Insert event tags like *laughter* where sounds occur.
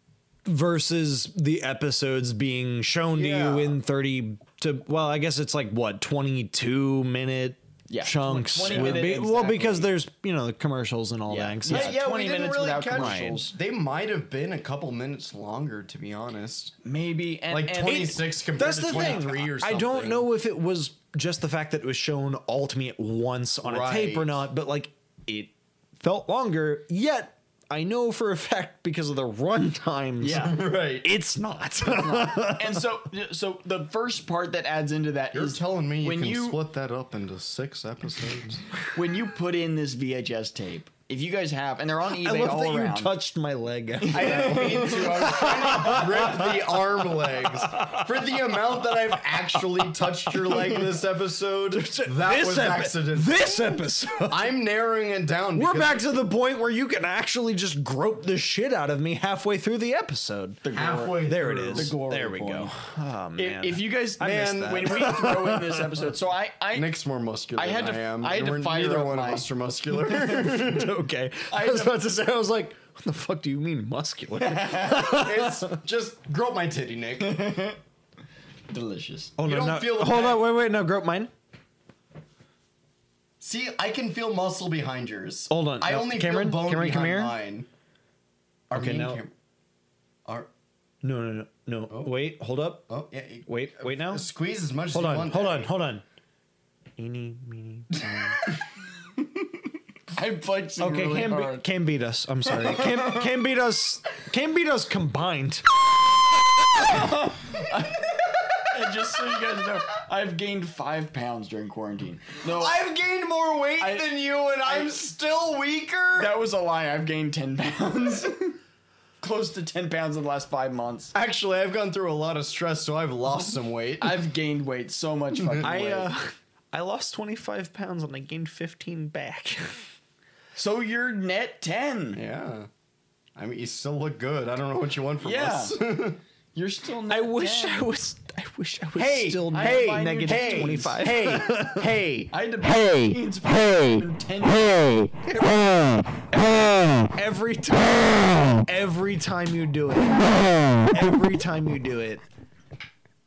Versus the episodes being shown to Yeah. you in 30 to, well, I guess it's like what, 22 minute Yeah, chunks? 20 would minute be- well, exactly. because there's, you know, the commercials and all Yeah. that. and Yeah, stuff. yeah, 20 we didn't minutes really without catch commercials. They might have been a couple minutes longer, to be honest. Maybe and, Like and- 26 compared That's to the 23 thing. or I something. don't know if it was just the fact that it was shown all to me at once on a tape or Right. not, but like it felt longer. Yet I know for a fact because of the run times. Yeah. *laughs* Right. It's not. and so so the first part that adds into that You're is telling me you when can you- split that up into six episodes? when you put in this VHS tape. If you guys have, and they're *laughs* on I eBay love all that around. you touched my leg. *laughs* I didn't mean to. I was trying to rip the arm legs. For the amount that I've actually touched your leg this *laughs* episode, that was epi- accident. This episode. I'm narrowing it down. We're because back to the point where you can actually just grope the shit out of me halfway through the episode. halfway. there it through. is. The glory there we point. go. Oh, If- man. *laughs* If you missed guys, man, that. when we throw in this episode, so I, I Nick's more muscular I had than to- I am. I had and to we're- fire neither up one my- of us are muscular. *laughs* okay. I, was about to say, I was like, what the fuck do you mean *laughs* muscular? it's just grope my titty, Nick. You delicious. Oh, don't feel the Hold pain. on, wait, wait, no, grope mine. See, I can feel muscle behind yours. Hold on, I no, only Cameron, feel bone Cameron, come behind here. mine. Our Okay, main now- cam- our- No, no, no, no. Wait, hold up. oh, yeah, you- Wait, wait now. Squeeze as much Hold as you on, want. hold on, hold on. Eeny, meeny. I punched him Okay, really Cam, be- hard. Cam beat us. I'm *laughs* sorry. Cam, Cam beat us. Cam beat us combined. And just so you guys know, I've gained five pounds during quarantine. No, I've gained more weight I- than you, and I, am still weaker. that was a lie. I've gained ten pounds, *laughs* close to ten pounds in the last five months. Actually, I've gone through a lot of stress, so I've lost some weight. *laughs* I've gained weight so much fucking I weight. uh, I lost 25 pounds and I gained 15 back. *laughs* so you're net ten. yeah. I mean, you still look good. I don't know what you want from Yeah. us. *laughs* You're still net I wish I ten. was. I wish I was Hey, still I negative combined your negative jeans. 25. hey, hey. I had to buy hey, jeans for hey, ten Every time, every time you do it, every time you do it,